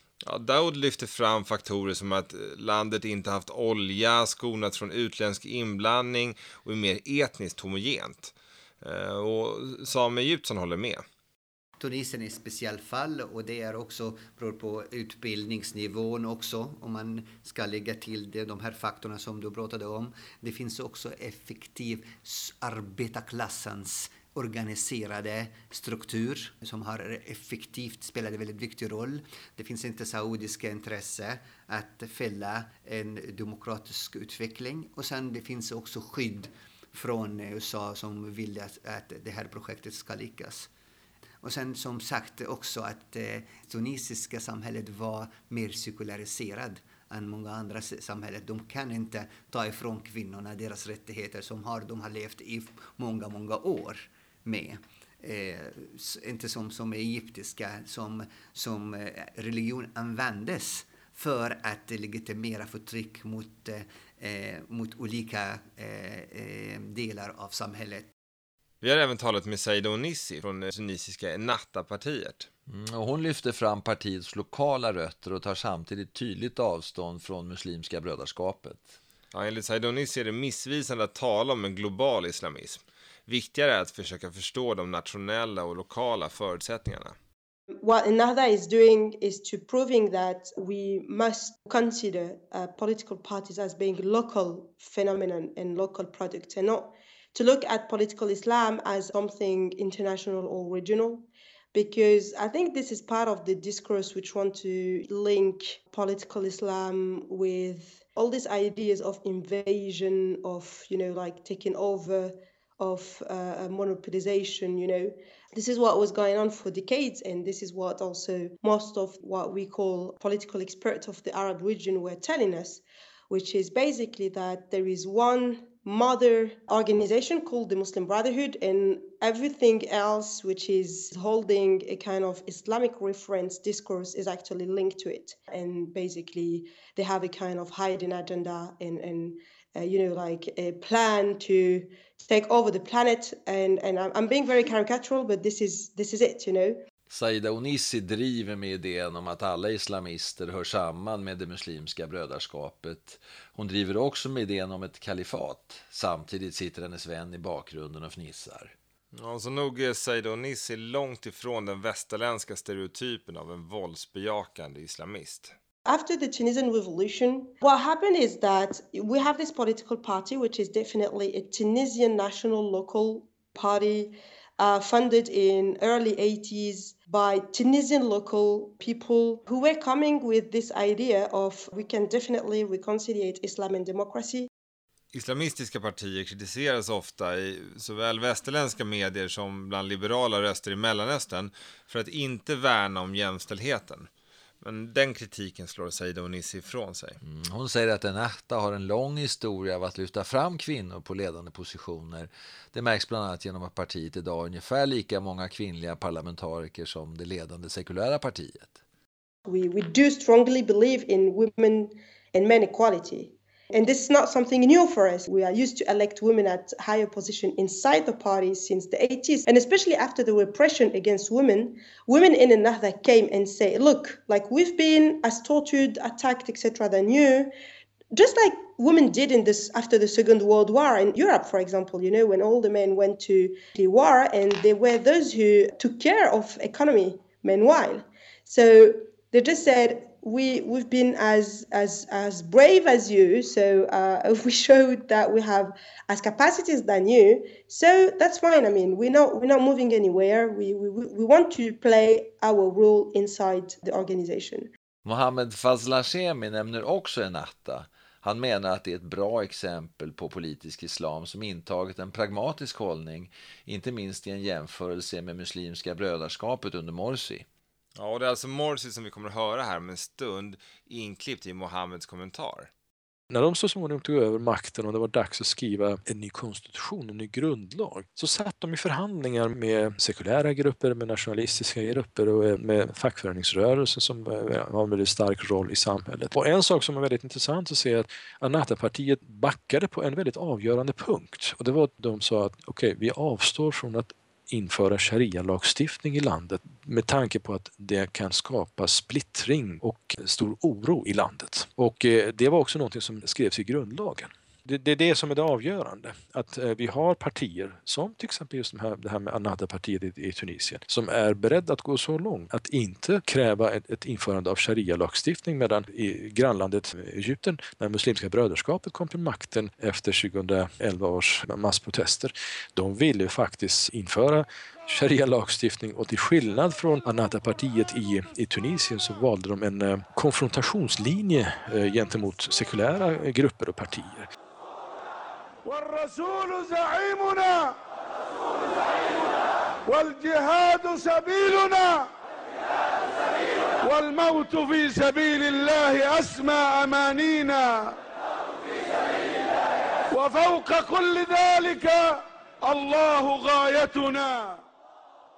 Ja, Daoud lyfter fram faktorer som att landet inte haft olja, skonats från utländsk inblandning och är mer etniskt homogent. Eh, och Sami Egyptsson håller med. Tunisien är ett speciellt fall och det är också beror på utbildningsnivån också om man ska lägga till det, de här faktorerna som du pratade om. Det finns också effektiv arbetarklassens organiserade struktur som har effektivt spelat en väldigt viktig roll. Det finns inte saudiska intresse att fälla en demokratisk utveckling och sen det finns också skydd från USA som vill att, att det här projektet ska lyckas. Och sen som sagt också att det tunisiska samhället var mer sekulariserat än många andra samhällen. De kan inte ta ifrån kvinnorna deras rättigheter som har, de har levt i många, många år med. Eh, inte som, som egyptiska, som, som eh, religion användes för att legitimera förtryck mot, eh, eh mot olika eh, eh, delar av samhället. Vi har även talat med Saida Onissi från det tunisiska Ennahda-partiet. Mm, och hon lyfter fram partiets lokala rötter och tar samtidigt tydligt avstånd från Muslimska brödraskapet. Ja, enligt Saida Onissi är det missvisande att tala om en global islamism. Viktigare är att försöka förstå de nationella och lokala förutsättningarna. What Ennahda is doing is to proving that we must consider uh, political parties as being local phenomenon and local products and not to look at political Islam as something international or regional because I think this is part of the discourse which want to link political Islam with all these ideas of invasion of you know like taking over of uh, monopolization you know. This is what was going on for decades and this is what also most of what we call political experts of the arab region were telling us which is basically that there is one mother organization called the Muslim Brotherhood, and everything else which is holding a kind of Islamic reference discourse is actually linked to it. And basically, they have a kind of hiding agenda and, and uh, you know, like a plan to take over the planet. And, and I'm being very caricatural, but this is, this is it, you know. Saida Onissi driver med idén om att alla islamister hör samman med det muslimska brödraskapet. Hon driver också med idén om ett kalifat. Samtidigt sitter hennes vän i bakgrunden och fnissar. Ja, så nog är Saida Onissi långt ifrån den västerländska stereotypen av en våldsbejakande islamist. After the Tunisian revolution, what happened is that we have this political party, which is definitely a Tunisian national local party uh, funded in early 80s by Tunisian local people who were coming with this idea of we can definitely reconcile Islam and democracy. Islamistiska partier kritiseras ofta i såväl västerländska medier som bland liberala röster i Mellanöstern för att inte värna om jämställdheten. Men den kritiken slår Saida Onissi ifrån sig. Mm, hon säger att Ennahda har en lång historia av att lyfta fram kvinnor på ledande positioner. Det märks bland annat genom att partiet idag har ungefär lika många kvinnliga parlamentariker som det ledande sekulära partiet. We, we do strongly believe in women and men equality. And this is not something new for us. We are used to elect women at higher position inside the party since the 80s. And especially after the repression against women, women in Ennahda came and say, look, like we've been as tortured, attacked, etc. than you. Just like women did in this after the Second World War in Europe, for example, you know, when all the men went to the war and they were those who took care of economy meanwhile. So they just said, we we've been as as as brave as you so uh, we showed that we have as capacities than you so that's fine i mean we're not we're not moving anywhere we we, we want to play our role inside the organization Mohammed Fazlashemi nämner också Ennahda. Han menar att det är ett bra exempel på politisk islam som intagit en pragmatisk hållning, inte minst i en jämförelse med Muslimska brödraskapet under Morsi. Ja, och det är alltså Morsi som vi kommer att höra här om en stund, inklippt i Mohammeds kommentar. När de så småningom tog över makten och det var dags att skriva en ny konstitution, en ny grundlag, så satt de i förhandlingar med sekulära grupper, med nationalistiska grupper och eh, med fackföreningsrörelsen som eh, har en väldigt stark roll i samhället. Och en sak som är väldigt intressant att se är att Anata-partiet backade på en väldigt avgörande punkt och det var att de sa att okej, okay, vi avstår från att införa sharia-lagstiftning i landet med tanke på att det kan skapa splittring och stor oro i landet. Och eh, det var också något som skrevs i grundlagen det, det, är det som är det avgörande. Att eh, vi har partier, som till exempel just de här, det här med Anada-partiet i, i, Tunisien, som är beredda att gå så långt att inte kräva ett, ett införande av sharia-lagstiftning medan i grannlandet Egypten, när Muslimska bröderskapet kom till makten efter 2011 års massprotester, de ville faktiskt införa sharia-lagstiftning och till skillnad från Anata-partiet i, i Tunisien så valde de en eh, konfrontationslinje eh, gentemot sekulära grupper och partier. والرسول زعيمنا. والجهاد سبيلنا. والموت في سبيل الله أسمى أمانينا. وفوق كل ذلك الله غايتنا.